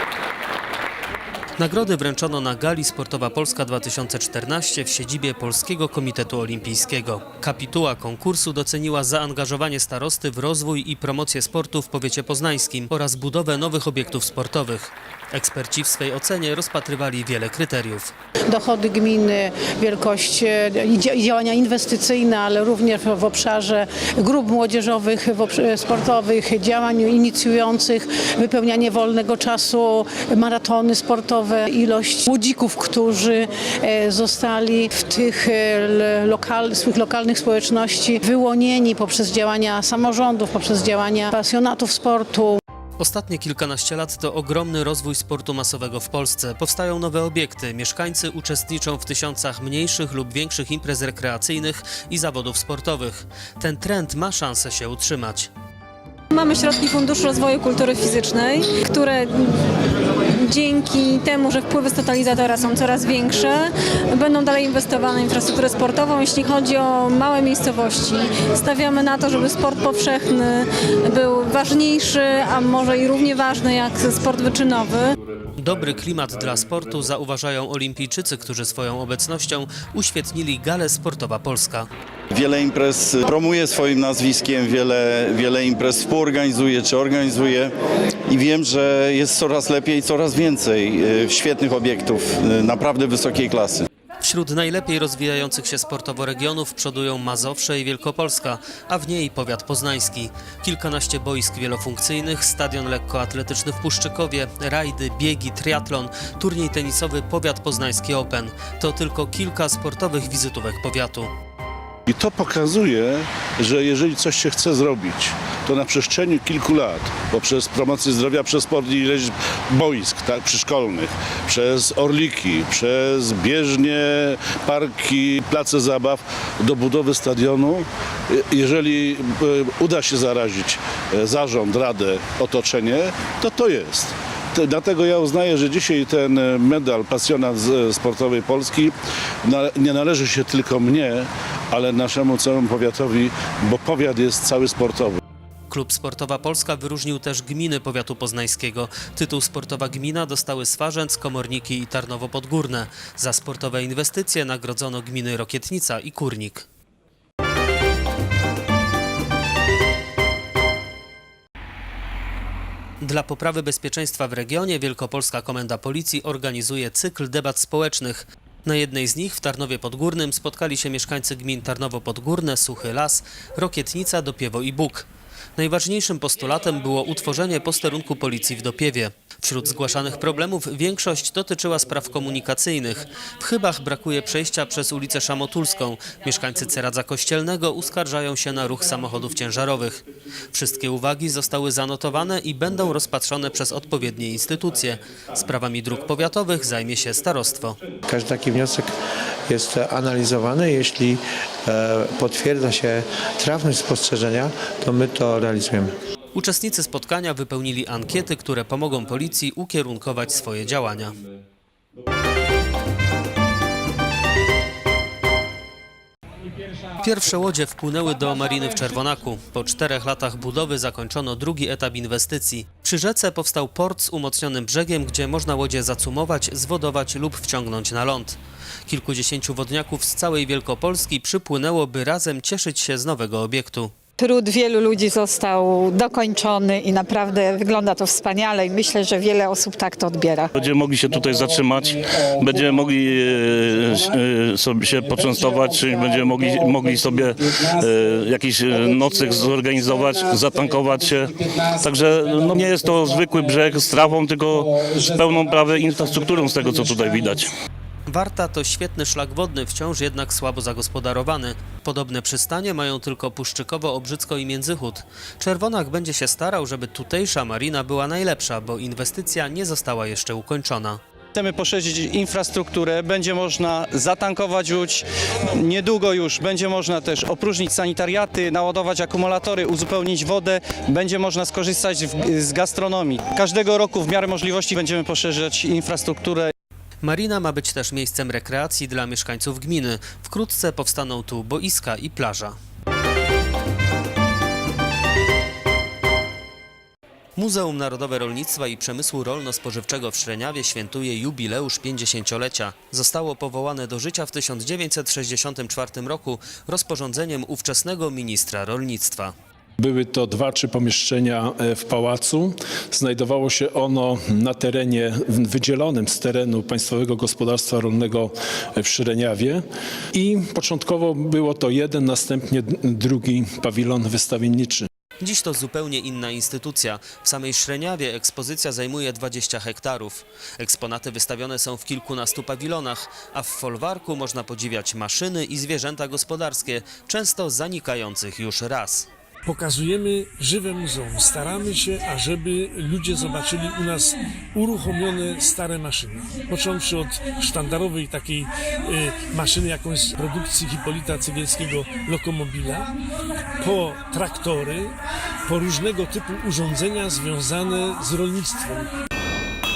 Nagrody wręczono na gali Sportowa Polska 2014 w siedzibie Polskiego Komitetu Olimpijskiego. Kapituła konkursu doceniła zaangażowanie starosty w rozwój i promocję sportu w powiecie poznańskim oraz budowę nowych obiektów sportowych. Eksperci w swej ocenie rozpatrywali wiele kryteriów. dochody gminy, wielkość e, działania inwestycyjne, ale również w obszarze grup młodzieżowych, obsz- sportowych, działań inicjujących wypełnianie wolnego czasu, maratony sportowe, ilość młodzików, którzy e, zostali w tych e, lokal, swych lokalnych społeczności wyłonieni poprzez działania samorządów, poprzez działania pasjonatów sportu. Ostatnie kilkanaście lat to ogromny rozwój sportu masowego w Polsce. Powstają nowe obiekty, mieszkańcy uczestniczą w tysiącach mniejszych lub większych imprez rekreacyjnych i zawodów sportowych. Ten trend ma szansę się utrzymać. Mamy środki Funduszu Rozwoju Kultury Fizycznej, które dzięki temu, że wpływy z totalizatora są coraz większe, będą dalej inwestowane w infrastrukturę sportową. Jeśli chodzi o małe miejscowości, stawiamy na to, żeby sport powszechny był ważniejszy, a może i równie ważny jak sport wyczynowy. Dobry klimat dla sportu zauważają olimpijczycy, którzy swoją obecnością uświetnili galę Sportowa Polska. Wiele imprez promuje swoim nazwiskiem, wiele, wiele imprez współorganizuje czy organizuje i wiem, że jest coraz lepiej, coraz więcej e, świetnych obiektów e, naprawdę wysokiej klasy. Wśród najlepiej rozwijających się sportowo regionów przodują Mazowsze i Wielkopolska, a w niej powiat poznański. Kilkanaście boisk wielofunkcyjnych, stadion lekkoatletyczny w Puszczykowie, rajdy, biegi, triatlon, turniej tenisowy Powiat Poznański Open. To tylko kilka sportowych wizytówek powiatu. I to pokazuje, że jeżeli coś się chce zrobić, to na przestrzeni kilku lat, poprzez promocję zdrowia przez sport i boisk tak, przyszkolnych, przez orliki, przez bieżnie, parki, place zabaw, do budowy stadionu, jeżeli e, uda się zarazić e, zarząd, radę, otoczenie, to to jest. Te- Dlatego ja uznaję, że dzisiaj ten e, medal pasjonat sportowej Polski nie należy się tylko mnie, ale naszemu całemu powiatowi, bo powiat jest cały sportowy. Klub Sportowa Polska wyróżnił też gminy powiatu poznańskiego. Tytuł Sportowa Gmina dostały Swarzędz, Komorniki i Tarnowo Podgórne. Za sportowe inwestycje nagrodzono gminy Rokietnica i Kurnik. Dla poprawy bezpieczeństwa w regionie Wielkopolska Komenda Policji organizuje cykl debat społecznych. Na jednej z nich w Tarnowie Podgórnym spotkali się mieszkańcy gmin Tarnowo Podgórne, Suchy Las, Rokietnica, Dopiewo i Bóg. Najważniejszym postulatem było utworzenie posterunku policji w Dopiewie. Wśród zgłaszanych problemów większość dotyczyła spraw komunikacyjnych. W Chybach brakuje przejścia przez ulicę Szamotulską. Mieszkańcy Ceradza Kościelnego uskarżają się na ruch samochodów ciężarowych. Wszystkie uwagi zostały zanotowane i będą rozpatrzone przez odpowiednie instytucje. Sprawami dróg powiatowych zajmie się starostwo. Każdy taki wniosek jest analizowany. Jeśli e, potwierdza się trafność spostrzeżenia, to my to realizujemy. Uczestnicy spotkania wypełnili ankiety, które pomogą policji ukierunkować swoje działania. Pierwsze łodzie wpłynęły do mariny w Czerwonaku. Po czterech latach budowy zakończono drugi etap inwestycji. Przy rzece powstał port z umocnionym brzegiem, gdzie można łodzie zacumować, zwodować lub wciągnąć na ląd. Kilkudziesięciu wodniaków z całej Wielkopolski przypłynęło, by razem cieszyć się z nowego obiektu. Trud wielu ludzi został dokończony i naprawdę wygląda to wspaniale i myślę, że wiele osób tak to odbiera. Będziemy mogli się tutaj zatrzymać, będziemy mogli e, e, sobie się poczęstować, czy będziemy mogli, mogli sobie e, jakiś e, zorganizować, zatankować się. Także no, nie jest to zwykły brzeg z trawą, tylko z pełną prawie infrastrukturą z tego, co tutaj widać. Warta to świetny szlak wodny, wciąż jednak słabo zagospodarowany. Podobne przystanie mają tylko Puszczykowo, Obrzycko i Międzychód. Czerwonak będzie się starał, żeby tutejsza marina była najlepsza, bo inwestycja nie została jeszcze ukończona. Chcemy poszerzyć infrastrukturę, będzie można zatankować łódź. Niedługo już będzie można też opróżnić sanitariaty, naładować akumulatory, uzupełnić wodę. Będzie można skorzystać w, z gastronomii. Każdego roku w miarę możliwości będziemy poszerzać infrastrukturę. Marina ma być też miejscem rekreacji dla mieszkańców gminy. Wkrótce powstaną tu boiska i plaża. Muzeum Narodowe Rolnictwa i Przemysłu Rolno-Spożywczego w Szreniawie świętuje jubileusz 50-lecia. Zostało powołane do życia w 1964 roku rozporządzeniem ówczesnego ministra rolnictwa. Były to dwa, trzy pomieszczenia e, w pałacu. Znajdowało się ono na terenie wydzielonym z terenu Państwowego Gospodarstwa Rolnego w Szyreniawie i początkowo było to jeden, następnie drugi pawilon wystawienniczy. Dziś to zupełnie inna instytucja. W samej Szreniawie ekspozycja zajmuje 20 hektarów. Eksponaty wystawione są w kilkunastu pawilonach, a w folwarku można podziwiać maszyny i zwierzęta gospodarskie, często zanikających już raz. Pokazujemy żywe muzeum. Staramy się, ażeby ludzie zobaczyli u nas uruchomione stare maszyny. Począwszy od sztandarowej takiej y, maszyny, jaką jest z produkcji Hipolita Cegielskiego Lokomobila, po traktory, po różnego typu urządzenia związane z rolnictwem.